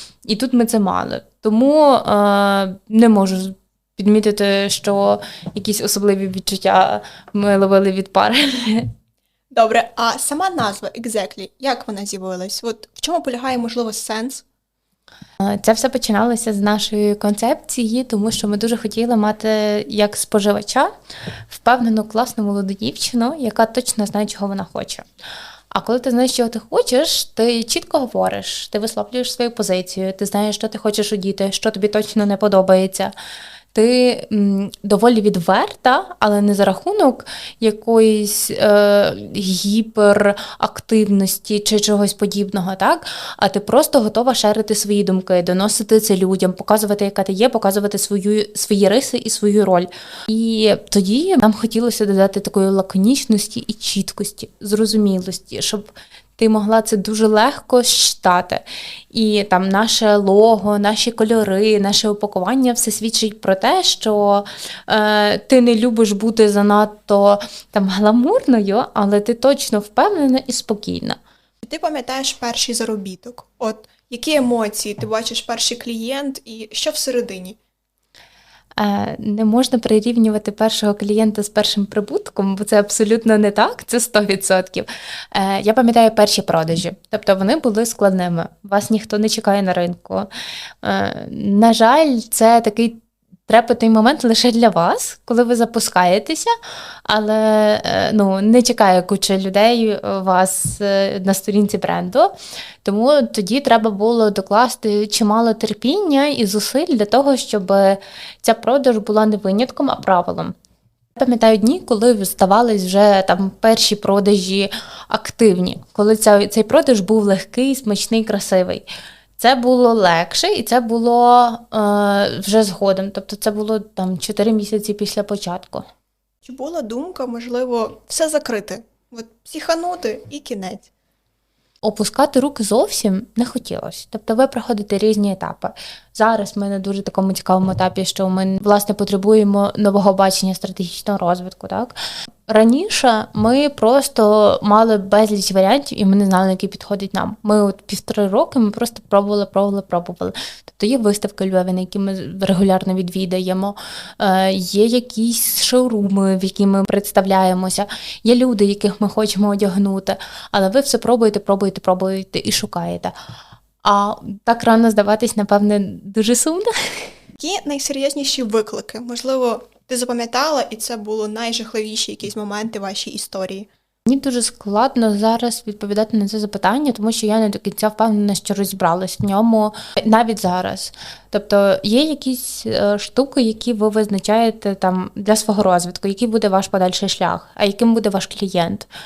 І тут ми це мали. Тому е, не можу підмітити, що якісь особливі відчуття ми ловили від пари. Добре, а сама назва Exactly, як вона з'явилась? От в чому полягає, можливо, сенс? Це все починалося з нашої концепції, тому що ми дуже хотіли мати як споживача впевнену класну молоду дівчину, яка точно знає, чого вона хоче. А коли ти знаєш, чого ти хочеш, ти чітко говориш, ти висловлюєш свою позицію, ти знаєш, що ти хочеш удіти, що тобі точно не подобається. Ти доволі відверта, але не за рахунок якоїсь е, гіперактивності чи чогось подібного, так? А ти просто готова шерити свої думки, доносити це людям, показувати, яка ти є, показувати свою, свої риси і свою роль. І тоді нам хотілося додати такої лаконічності і чіткості, зрозумілості, щоб ти могла це дуже легко читати. І там наше лого, наші кольори, наше упакування все свідчить про те, що е, ти не любиш бути занадто там гламурною, але ти точно впевнена і спокійна. Ти пам'ятаєш перший заробіток? От які емоції ти бачиш перший клієнт і що всередині? Е, Не можна прирівнювати першого клієнта з першим прибутком, бо це абсолютно не так, це 100%. Е, Я пам'ятаю перші продажі, тобто вони були складними. Вас ніхто не чекає на ринку. Е, На жаль, це такий трепетний момент лише для вас, коли ви запускаєтеся, але е, ну, не чекає куча людей вас е, на сторінці бренду. Тому тоді треба було докласти чимало терпіння і зусиль для того, щоб ця продаж була не винятком, а правилом. Пам'ятаю дні, коли ставались вже там перші продажі активні, коли ця, цей продаж був легкий, смачний, красивий. Це було легше, і це було е, вже згодом. Тобто це було там 4 місяці після початку. Чи була думка, можливо, все закрити? От психанути і кінець. Опускати руки зовсім не хотілося. Тобто ви проходите різні етапи. Зараз ми на дуже такому цікавому етапі, що ми власне потребуємо нового бачення стратегічного розвитку. Так раніше ми просто мали безліч варіантів, і ми не знали, який підходить нам. Ми от півтори роки ми просто пробували, пробували, пробували. Тобто є виставки Львові, на які ми регулярно відвідаємо, е, є якісь шоуруми, в які ми представляємося, є люди, яких ми хочемо одягнути, але ви все пробуєте, пробуєте, пробуєте і шукаєте. А так рано здаватись, напевне, дуже сумно. Які найсерйозніші виклики? Можливо, ти запам'ятала, і це були найжахливіші якісь моменти вашій історії. Мені дуже складно зараз відповідати на це запитання, тому що я не до кінця впевнена, що розібралась в ньому навіть зараз. Тобто є якісь е, штуки, які ви визначаєте там для свого розвитку, який буде ваш подальший шлях, а яким буде ваш клієнт.